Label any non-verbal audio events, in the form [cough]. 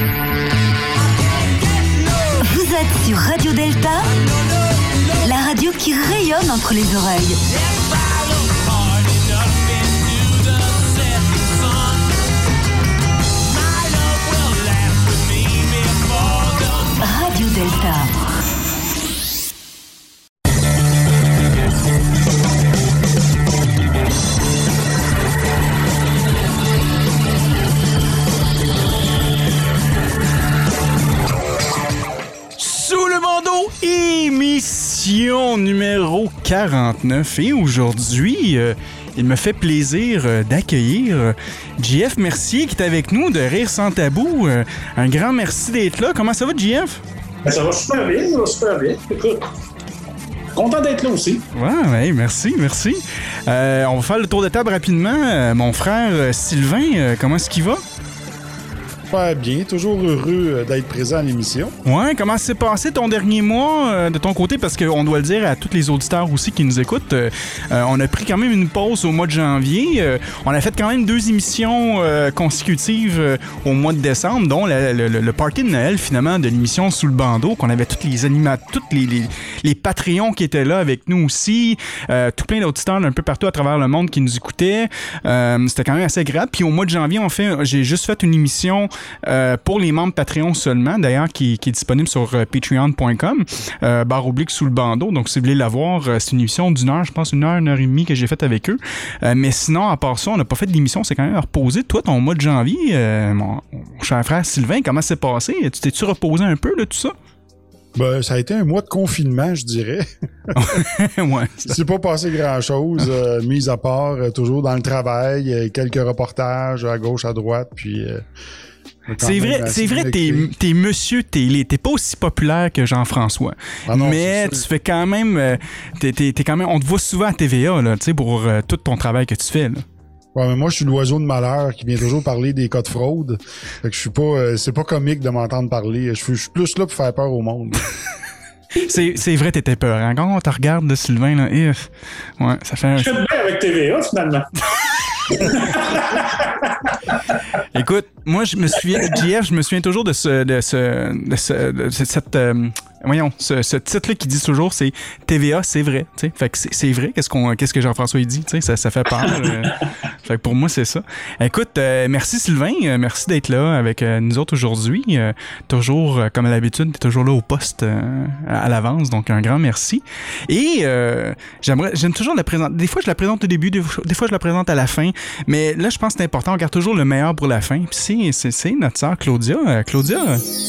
Vous êtes sur Radio Delta, la radio qui rayonne entre les oreilles. Émission numéro 49. Et aujourd'hui, euh, il me fait plaisir euh, d'accueillir euh, JF Mercier qui est avec nous de Rire sans tabou. Euh, un grand merci d'être là. Comment ça va, JF? Ben, ça va super bien, ça va super bien. Écoute, content d'être là aussi. Ouais, ouais, merci, merci. On va faire le tour de table rapidement. Mon frère Sylvain, comment est-ce qu'il va? Super bien, toujours heureux euh, d'être présent à l'émission. Ouais, comment s'est passé ton dernier mois euh, de ton côté? Parce qu'on doit le dire à tous les auditeurs aussi qui nous écoutent, euh, on a pris quand même une pause au mois de janvier. On a fait quand même deux émissions consécutives au mois de décembre, dont le, le- party de Noël finalement de l'émission Sous le bandeau, qu'on avait tous les animateurs, tous les, les, Patreons qui étaient là avec nous aussi, tout plein d'auditeurs d'un peu partout à travers le monde qui nous écoutaient. C'était quand même assez agréable. Puis au mois de janvier, on fait, j'ai juste fait une émission euh, pour les membres Patreon seulement, d'ailleurs, qui, qui est disponible sur euh, patreon.com, euh, barre oblique sous le bandeau. Donc, si vous voulez la voir, c'est une émission d'une heure, je pense, une heure, une heure et demie que j'ai faite avec eux. Euh, mais sinon, à part ça, on n'a pas fait d'émission, c'est quand même reposé. Toi, ton mois de janvier, mon, mon cher frère Sylvain, comment c'est passé? Tu t'es-tu reposé un peu, là, tout ça? Ben, ça a été un mois de confinement, je dirais. [laughs] ouais. [laughs] C'est pas passé grand-chose, euh, [laughs] mis à part euh, toujours dans le travail, euh, quelques reportages à gauche, à droite, puis... C'est vrai, c'est vrai, t'es, t'es monsieur télé. T'es pas aussi populaire que Jean-François. Ah non, mais tu fais quand même, euh, t'es, t'es- t'es quand même, on te voit souvent à TVA, là, tu sais, pour euh, tout ton travail que tu fais, là. Ouais, mais moi, je suis l'oiseau de malheur qui vient toujours parler des cas de fraude. Fait que je suis pas... euh, c'est pas comique de m'entendre parler. Je suis je suis plus là pour faire peur au monde. [laughs] C'est, c'est vrai, t'étais peur. Hein? Quand on te regarde, là, Sylvain, là, if, ouais, ça fait un... Je fais bien avec TVA, finalement. [laughs] [laughs] Écoute, moi, je me souviens, JF, je me souviens toujours de ce, de ce, de ce- cette, euh, voyons, ce, titre-là qui dit toujours, c'est TVA, c'est vrai. Fait que c'est, vrai, qu'est-ce que Jean-François dit, ça, ça fait peur. euh. [laughs] fait que pour moi, c'est ça. Écoute, euh, merci Sylvain, euh, merci d'être là avec euh, nous autres aujourd'hui. Toujours, comme à l'habitude, t'es toujours là au poste à, l'avance, donc un grand merci. Et j'aimerais, j'aime toujours la présenter. Des fois, je la présente au début, des fois, je la présente à la fin. Mais là, je pense que c'est important. On garde toujours le meilleur pour la fin. Puis c'est, notre sœur Claudia. Claudia,